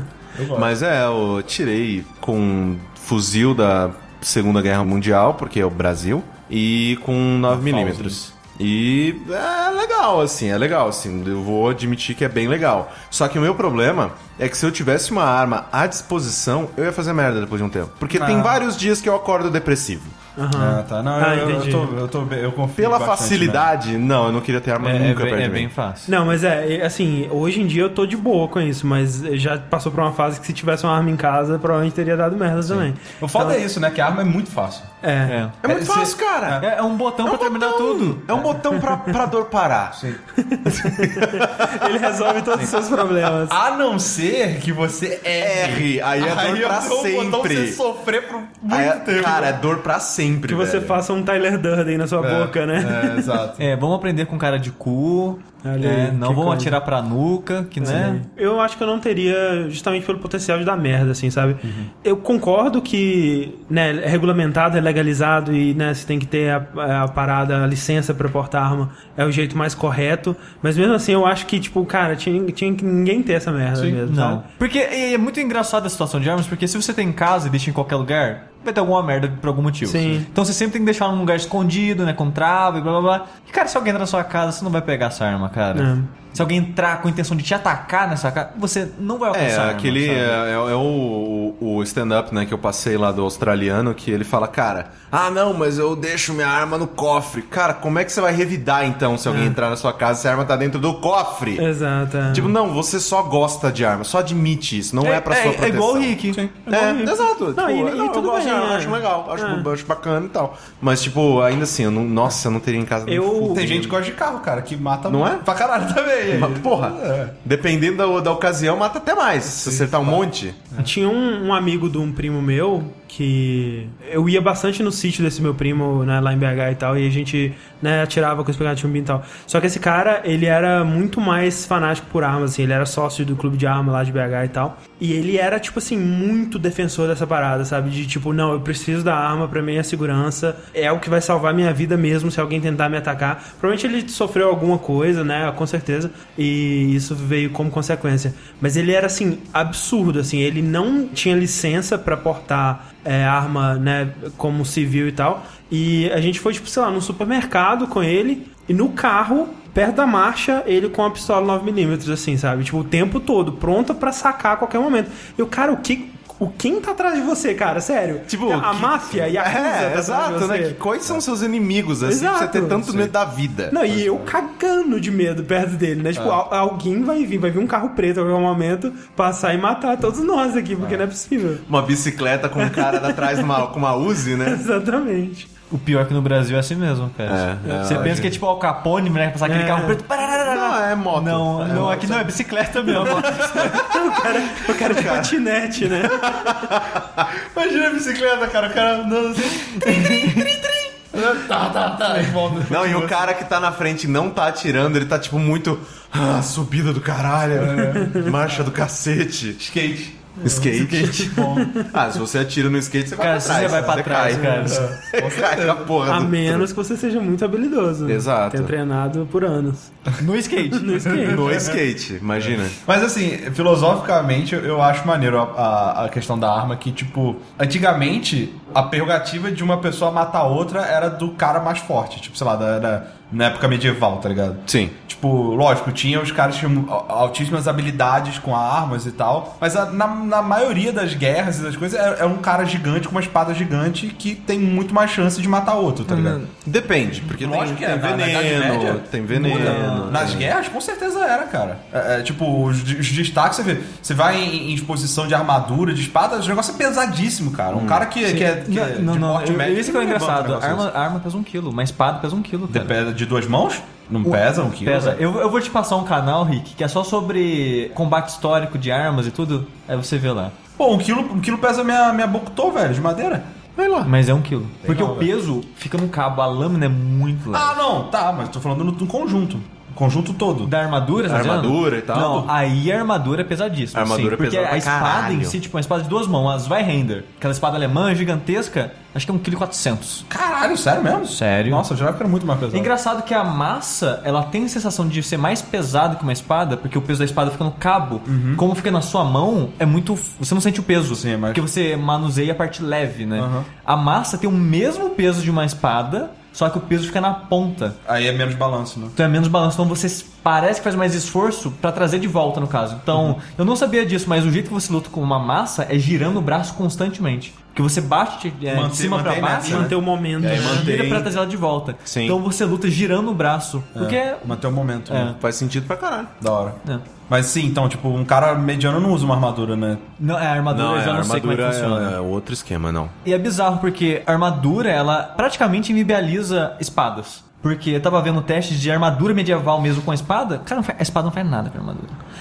Eu gosto. Mas é, eu tirei com um fuzil da Segunda Guerra Mundial, porque é o Brasil, e com 9mm. Pausa. E é legal, assim, é legal, assim, eu vou admitir que é bem legal. Só que o meu problema é que se eu tivesse uma arma à disposição, eu ia fazer merda depois de um tempo. Porque tem Ah. vários dias que eu acordo depressivo. Aham. Ah, tá. Não, Ah, eu, eu entendi. tô, eu tô bem- eu confio Pela bastante, né? facilidade, não, eu não queria ter arma É, é nunca bem, perto é de bem mim. fácil. Não, mas é, é, assim, hoje em dia eu tô de boa com isso, mas já passou por uma fase que se tivesse uma arma em casa, provavelmente teria dado merda também. né? O foda é isso, né? Que a arma é muito fácil. É. É. É muito É, fácil, se- cara. É, é um botão pra terminar tudo. É um botão pra, pra dor parar. É. Ele resolve todos os seus problemas. A não ser que você erre. R, aí é dor eu pra dou um botão pra você sempre. sofrer por muito Aí é- tempo. cara, é dor pra sempre. Que você velho. faça um Tyler Durden na sua É, boca, né? É, exato. É, vamos aprender com cara de cu. Olha aí, É, não que vamos coisa. atirar pra nuca, que né? Eu acho que eu não teria, justamente pelo potencial de dar merda, assim, sabe? Eu concordo que né, é regulamentado, é legalizado e né, você tem que ter a, a parada, a licença pra portar arma, é o jeito mais correto. Mas mesmo assim, eu acho que, tipo, cara, tinha, tinha que ninguém ter essa merda mesmo, Não. sabe? Porque é é muito engraçada a situação de armas, porque se você tem em casa e deixa em qualquer lugar, vai ter alguma merda por algum motivo. Sim. Então você sempre tem que deixar num lugar escondido, né? Com trava e blá blá blá. E cara, se alguém entrar na sua casa, você não vai pegar essa arma, cara. É. Se alguém entrar com a intenção de te atacar nessa casa, você não vai alcançar. É, a arma, aquele sabe? é, é- é o, o stand-up, né, que eu passei lá do australiano, que ele fala, cara, ah não, mas eu deixo minha arma no cofre. Cara, como é que você vai revidar então se alguém entrar na sua casa se a arma tá dentro do cofre? Exato. é. Tipo, não, você só gosta de arma, só admite isso, não é, pra sua proteção. É igual o Rick. É, exato. Tipo, e- e não, eu tudo gosto de bem, arma, é. acho legal, acho, É. acho bacana e tal. Mas, tipo, ainda assim, eu não, nossa, eu não teria em casa nem Eu- fudendo. Tem gente que gosta de carro, cara, que mata Não é? pra caralho também. Mas, porra, É. dependendo da, da ocasião, mata até mais. Se acertar um monte. Tinha um, um amigo de um primo meu que eu ia bastante no sítio desse meu primo, né, lá em BH e tal, e a gente, né, atirava com os pegados de chumbinho e tal. Só que esse cara, ele era muito mais fanático por armas, assim, ele era sócio do clube de arma lá de BH e tal. E ele era, tipo assim, muito defensor dessa parada, sabe? De tipo, não, eu preciso da arma pra minha segurança, é o que vai salvar minha vida mesmo se alguém tentar me atacar. Provavelmente ele sofreu alguma coisa, né? Com certeza. E isso veio como consequência. Mas ele era assim, absurdo, assim, ele não tinha licença pra portar é, arma, né, como civil e tal. E a gente foi, tipo, sei lá, num supermercado com ele e no carro. Perto da marcha, ele com a pistola 9mm, assim, sabe? Tipo, o tempo todo, pronta pra sacar a qualquer momento. E o cara, o que. O quem tá atrás de você, cara? Sério? Tipo, a que- máfia e a Yakuza tá É, atrás de exato, você. né? Que, quais são seus inimigos, assim, pra você Exato. ter tanto medo da vida? Não, e eu cagando de medo perto dele, né? Tipo, Ah. al- alguém vai vir, vai vir um carro preto a qualquer momento, passar e matar todos nós aqui, Ah. porque não é possível. Uma bicicleta com um cara atrás numa, com uma Uzi, né? Exatamente. O pior é que no Brasil é assim mesmo, cara. É, é, Você olha. pensa que é tipo Al Capone, né? Passar aquele É. carro preto. Não, é moto. Não, não, aqui não, é bicicleta mesmo. O cara, o cara de patinete, né? Imagina a bicicleta, cara, o cara andando assim. tá, tá, tá, e volta. Não, e o cara que tá na frente não tá atirando, ele tá tipo muito. Ah, subida do caralho, É. marcha do cacete. Skate. Skate. Bom, Ah, se você atira no skate, você vai Cara, pra se trás. você vai pra trás, cai. cara. Você cai com a porra A do- menos que você seja muito habilidoso. né? Exato. Tenha treinado por anos. No skate. No skate. No skate, imagina. Mas assim, filosoficamente eu- eu acho maneiro a, a- a questão da arma que, tipo, antigamente a prerrogativa de uma pessoa matar outra era do cara mais forte, tipo, sei lá, da, da- na época medieval, tá ligado? Sim. Tipo, lógico, tinha os caras que tinham al- altíssimas habilidades com armas e tal, mas a- na, na maioria das guerras e das coisas é, é um cara gigante com uma espada gigante que tem muito mais chance de matar outro, tá Uhum. ligado? Depende, porque tem, Lógico que é, tem na- na Idade veneno, Média, tem veneno. Nas tem- guerras, com certeza era, cara. É, é, tipo, os, de- os destaques, você vê. Você vai em, em exposição de armadura, de espada, o negócio é pesadíssimo, cara. Um cara que, que é, que é não, de não, porte eu- médio, Isso que é o não levanta engraçado. um negócio Arma, desse. arma pesa um quilo, uma espada pesa um quilo. De, Cara. pesa de duas mãos? Não pesa um quilo? Pesa. velho? Eu, eu vou te passar um canal, Rick, que é só sobre combate histórico de armas e tudo. Aí você vê lá. Pô, um quilo, um quilo pesa minha, minha Bocutô, velho, de madeira. Vai lá. Mas é um quilo. Porque não, o peso fica no cabo, a lâmina é muito leve. Ah, não, tá, mas tô falando no, no conjunto. O conjunto todo. Da armadura, tá A dizendo? armadura e tal. Não, aí a armadura é pesadíssima. A armadura sim, é Porque pesada a pra espada em caralho. si, tipo, é uma espada de duas mãos, a Zweihänder. Aquela espada alemã gigantesca, acho que é 1,4kg. Caralho, sério mesmo? Sério. Nossa, eu jurava que era muito mais pesado. É engraçado que a massa, ela tem a sensação de ser mais pesada que uma espada, porque o peso da espada fica no cabo. Uhum. Como fica na sua mão, é muito. Você não sente o peso. Sim, é mais- Porque você manuseia a parte leve, né? Aham. A massa tem o mesmo peso de uma espada, só que o peso fica na ponta. Aí é menos balanço, né? Então é menos balanço. Então você s- parece que faz mais esforço pra trazer de volta, no caso. Então, eu não sabia disso, mas o jeito que você luta com uma massa é girando o braço constantemente. Que você bate é, Mantém- de cima pra mantém baixo. nessa, né? Manter o momento. É, né? mantém. Gira pra trazer ela de volta. Sim. Então você luta girando o braço. Porque é. Manter o momento. É. né? Faz sentido pra caralho. Da hora. é. Mas sim, então, tipo, um cara mediano não usa uma armadura, né? Não, é a armadura, Não, eu é, já a não sei como é que armadura funciona. é, é outro esquema, não. E é bizarro porque a armadura, ela praticamente inviabiliza espadas. Porque eu tava vendo testes de armadura medieval mesmo com a espada. Cara, não faz- a espada não faz nada pra armadura.